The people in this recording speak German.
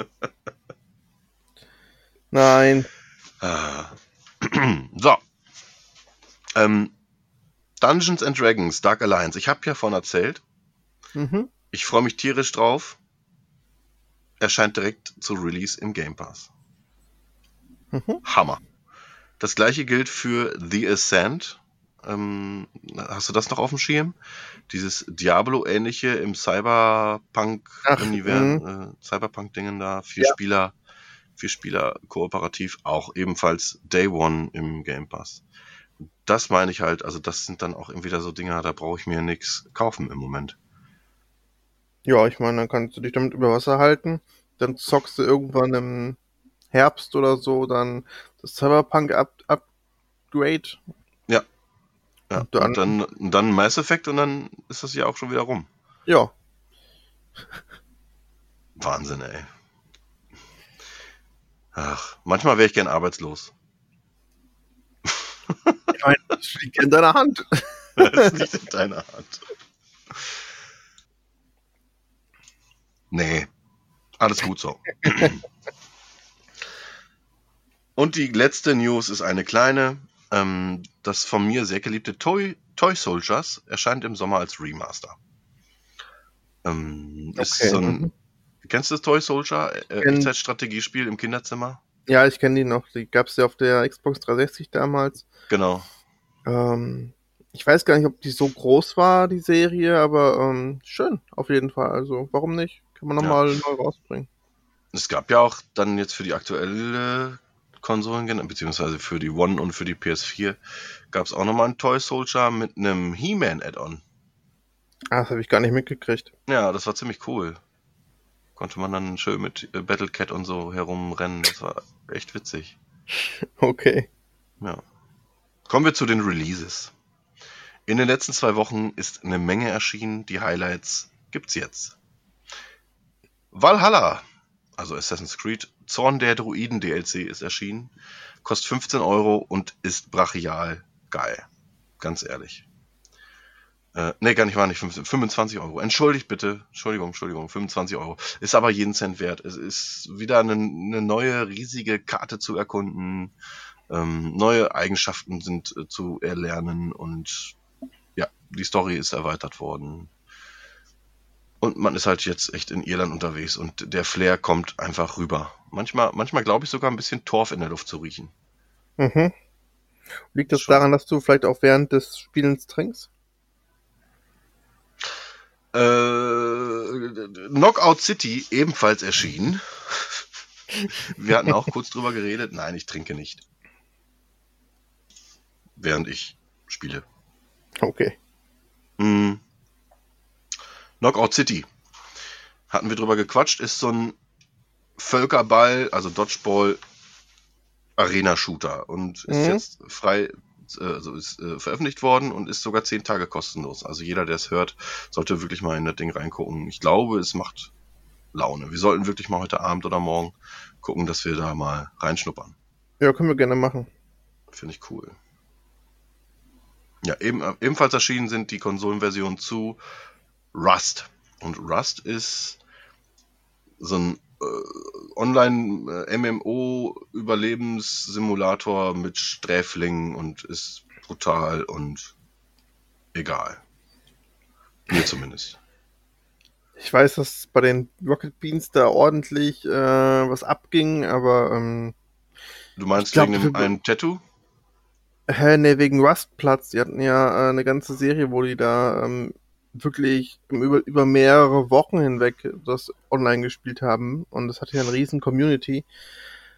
nein. Ah. So. Ähm, Dungeons and Dragons Dark Alliance. Ich habe ja von erzählt. Mhm. Ich freue mich tierisch drauf. Erscheint direkt zu Release im Game Pass. Mhm. Hammer. Das gleiche gilt für The Ascent. Ähm, hast du das noch auf dem Schirm? Dieses Diablo-ähnliche im Cyberpunk-Universum, mhm. äh, Cyberpunk-Dingen da, vier ja. Spieler, vier Spieler kooperativ, auch ebenfalls Day One im Game Pass. Das meine ich halt, also das sind dann auch entweder so Dinger, da brauche ich mir nichts kaufen im Moment. Ja, ich meine, dann kannst du dich damit über Wasser halten, dann zockst du irgendwann im Herbst oder so dann das Cyberpunk Up Upgrade. Ja. ja. Und dann, und dann, und dann Mass Effect und dann ist das ja auch schon wieder rum. Ja. Wahnsinn, ey. Ach, manchmal wäre ich gern arbeitslos. Ich meine, das liegt in deiner Hand. Das liegt in deiner Hand. Nee, alles gut so. Und die letzte News ist eine kleine. Ähm, das von mir sehr geliebte Toy, Toy Soldiers erscheint im Sommer als Remaster. Ähm, okay. ist so ein, mhm. kennst du das Toy Soldier? Äh, Echtzeitstrategiespiel im Kinderzimmer? Ja, ich kenne die noch. Die gab es ja auf der Xbox 360 damals. Genau. Ähm, ich weiß gar nicht, ob die so groß war, die Serie, aber ähm, schön, auf jeden Fall. Also, warum nicht? Kann man nochmal ja. neu rausbringen. Es gab ja auch dann jetzt für die aktuelle Konsolen, beziehungsweise für die One und für die PS4, gab es auch nochmal einen Toy Soldier mit einem He-Man-Add-on. Ah, das habe ich gar nicht mitgekriegt. Ja, das war ziemlich cool. Konnte man dann schön mit äh, Battlecat und so herumrennen. Das war echt witzig. Okay. Ja. Kommen wir zu den Releases. In den letzten zwei Wochen ist eine Menge erschienen. Die Highlights gibt's jetzt. Valhalla also Assassin's Creed, Zorn der Druiden DLC ist erschienen. Kostet 15 Euro und ist brachial geil. Ganz ehrlich. Äh, nee, gar nicht, war nicht 15, 25 Euro. Entschuldigt bitte. Entschuldigung, Entschuldigung, 25 Euro. Ist aber jeden Cent wert. Es ist wieder eine, eine neue riesige Karte zu erkunden. Ähm, neue Eigenschaften sind äh, zu erlernen und ja, die Story ist erweitert worden. Und man ist halt jetzt echt in Irland unterwegs und der Flair kommt einfach rüber. Manchmal, manchmal glaube ich sogar ein bisschen Torf in der Luft zu riechen. Mhm. Liegt das Schon. daran, dass du vielleicht auch während des Spielens trinkst? Äh, Knockout City ebenfalls erschienen. Wir hatten auch kurz drüber geredet. Nein, ich trinke nicht. Während ich spiele. Okay. Mm. Knockout City. Hatten wir drüber gequatscht, ist so ein Völkerball, also Dodgeball Arena-Shooter und ist mhm. jetzt frei also ist äh, veröffentlicht worden und ist sogar zehn Tage kostenlos. Also jeder, der es hört, sollte wirklich mal in das Ding reingucken. Ich glaube, es macht Laune. Wir sollten wirklich mal heute Abend oder morgen gucken, dass wir da mal reinschnuppern. Ja, können wir gerne machen. Finde ich cool. Ja, eben, äh, ebenfalls erschienen sind die Konsolenversionen zu Rust. Und Rust ist so ein äh, Online-MMO-Überlebenssimulator mit Sträflingen und ist brutal und egal. Mir zumindest. Ich weiß, dass bei den Rocket Beans da ordentlich äh, was abging, aber. Ähm, du meinst glaub, wegen einem Tattoo? Hä, ne, wegen Rustplatz. Die hatten ja äh, eine ganze Serie, wo die da ähm, wirklich über, über mehrere Wochen hinweg das online gespielt haben und es hatte ja eine riesen Community.